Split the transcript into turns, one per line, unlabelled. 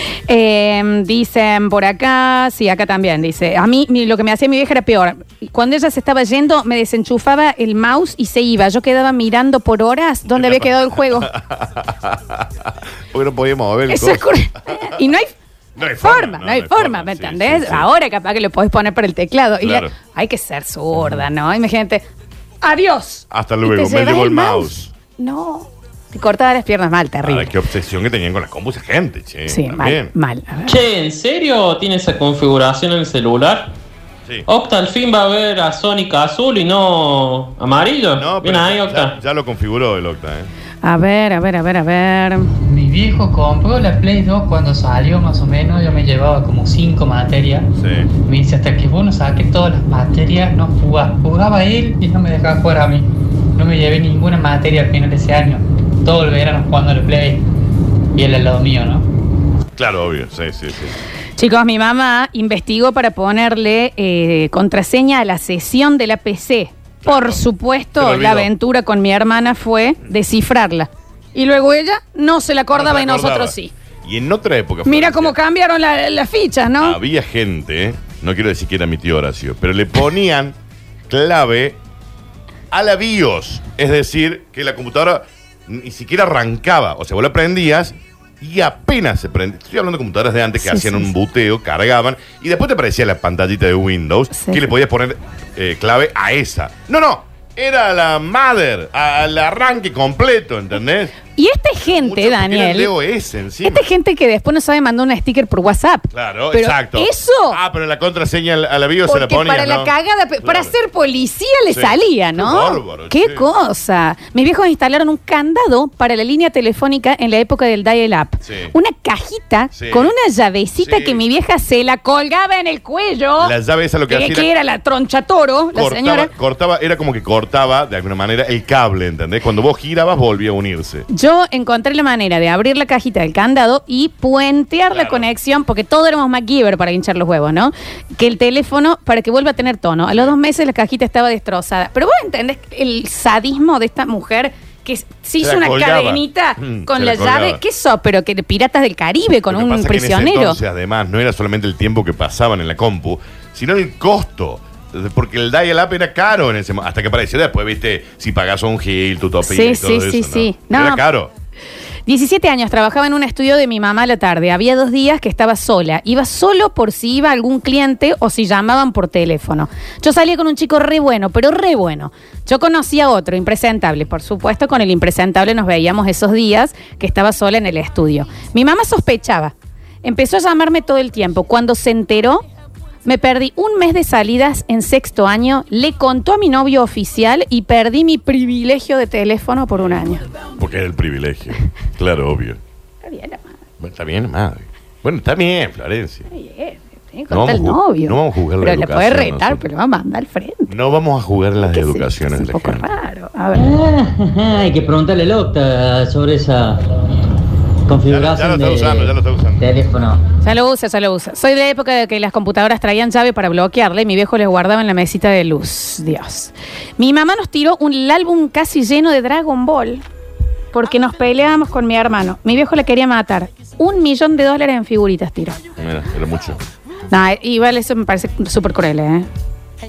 Eh, dicen por acá, sí, acá también, dice, a mí mi- lo que me hacía mi vieja era peor. Cuando ella se estaba yendo, me desenchufaba el mouse y se iba. Yo quedaba mirando por horas dónde había quedado el juego.
Porque no podíamos mover el
Eso es
coso.
cur- y no hay,
No hay
forma,
forma,
no, hay forma, ¿me
Sí,
entendés?
sí, sí.
Ahora capaz que lo podés poner para el teclado. Y
Claro.
la- hay que ser zurda, ¿no? Imagínate, adiós.
Hasta
Y
luego,
te
me
llevas
llevo el mouse.
No, te cortaba las piernas mal, terrible.
Ahora, qué obsesión que tenían con las combos esa gente, che.
sí,
también.
mal, mal. A ver.
Che, ¿en serio tiene esa configuración en el celular?
Sí.
Octa al fin va a ver a Sonic azul y no amarillo.
No,
Bien
pero
ahí,
ya-
Octa.
ya, ya lo configuró el Octa, ¿eh?
A ver, a ver, a ver, a ver.
Mi viejo compró la Play 2 cuando salió más o menos, yo me llevaba como 5 materias.
Sí.
Me dice, hasta que vos no saques todas las materias, no jugás. Jugaba él y no me dejaba jugar a mí. No me llevé ninguna materia al final de ese año. Todo el verano jugando a la Play. Y él al lado mío, ¿no?
Claro, obvio. Sí, sí, sí.
Chicos, mi mamá investigó para ponerle eh, contraseña a la sesión de la PC. Por
Se lo
supuesto,
olvidó.
la aventura con mi hermana fue descifrarla. Y luego ella no se la acordaba
No se
y
acordaba.
nosotros sí.
Y en otra época.
Mira
Florencia,
cómo cambiaron la- las fichas, ¿no?
Había gente, ¿eh? no quiero decir que era mi tío Horacio, pero le ponían clave a la BIOS. Es decir, que la computadora ni siquiera arrancaba. O sea, vos la prendías y apenas se prendía. Estoy hablando de computadoras de antes que
Sí,
hacían
sí,
un
sí.
buteo, cargaban y después te aparecía la pantallita de Windows
Sí.
que le podías poner eh, clave a esa. No, no, era la mother, al arranque completo, ¿entendés?
Y esta gente,
Muchos
Daniel. Este
tienen DOS encima.
Esta gente que después no sabe mandar un sticker por WhatsApp.
Claro,
Pero
exacto.
Eso.
Ah, pero la contraseña al- a la bio se
porque
la ponía.
para la
¿no?
cagada, pe- para
Claro.
ser policía le
Sí.
salía,
Qué
¿no?
bárbaro,
Qué
che.
cosa. Mis viejos instalaron un candado para la línea telefónica en la época del dial-up.
Sí.
Una cajita
Sí.
con una llavecita
Sí.
que mi vieja se la colgaba en el cuello.
La llave esa lo que
que,
hacía
que era la tronchatoro, la
cortaba,
señora.
cortaba, era como que cortaba de alguna manera el cable, ¿entendés? Cuando vos girabas volvía a unirse.
Yo encontré la manera de abrir la cajita del candado y puentear la
Claro.
conexión, porque todos éramos MacGyver para hinchar los huevos, ¿no? Que el teléfono, para que vuelva a tener tono. A los dos meses la cajita estaba destrozada. Pero vos entendés el sadismo de esta mujer que se hizo
la
una
colgaba.
cadenita
Mm, se
con
la
la,
colgaba.
llave. ¿Qué eso? Pero que de piratas del Caribe con
Lo que
un
pasa es que en ese
prisionero.
entonces, además, no era solamente el tiempo que pasaban en la compu, sino el costo. Porque el dial-up era caro en ese mo- Hasta que apareció después, viste, si pagás un gil, tu tope
Sí,
y todo
sí,
eso,
sí,
¿no?
sí.
Era
No.
caro.
17 años, trabajaba en un estudio de mi mamá a la tarde. Había dos días que estaba sola. Iba solo por si iba algún cliente o si llamaban por teléfono. Yo salía con un chico re bueno, pero re bueno. Yo conocía a otro, impresentable. Por supuesto, con el impresentable nos veíamos esos días que estaba sola en el estudio. Mi mamá sospechaba. Empezó a llamarme todo el tiempo. Cuando se enteró, me perdí un mes de salidas en sexto año. Le contó a mi novio oficial y perdí mi privilegio de teléfono por un año.
Porque era el privilegio. Claro, obvio.
Está bien, la madre.
Bueno, está bien, madre. Bueno, está bien, Florencia.
Bien, tiene que
No
contar el
vamos a ju-
novio.
no vamos a juzgar la
Pero la
educación,
puede retar,
nosotros.
pero la va a mandar al frente.
No vamos a jugar las
¿Qué sé yo?
educaciones
es
de
un
la
poco
gente.
raro. A ver.
Ah, hay que preguntarle al Octa sobre esa configuración
Ya lo- ya lo está
de-
usando, ya lo está usando.
teléfono.
Ya lo usa, ya lo usa. Soy de la época de que las computadoras traían llave para bloquearla y mi viejo les guardaba en la mesita de luz. Dios. Mi mamá nos tiró un álbum casi lleno de Dragon Ball porque nos peleábamos con mi hermano. Mi viejo le quería matar. Un millón de dólares en figuritas tiró.
Mira, era mucho.
Nah, igual eso me parece súper cruel, ¿eh?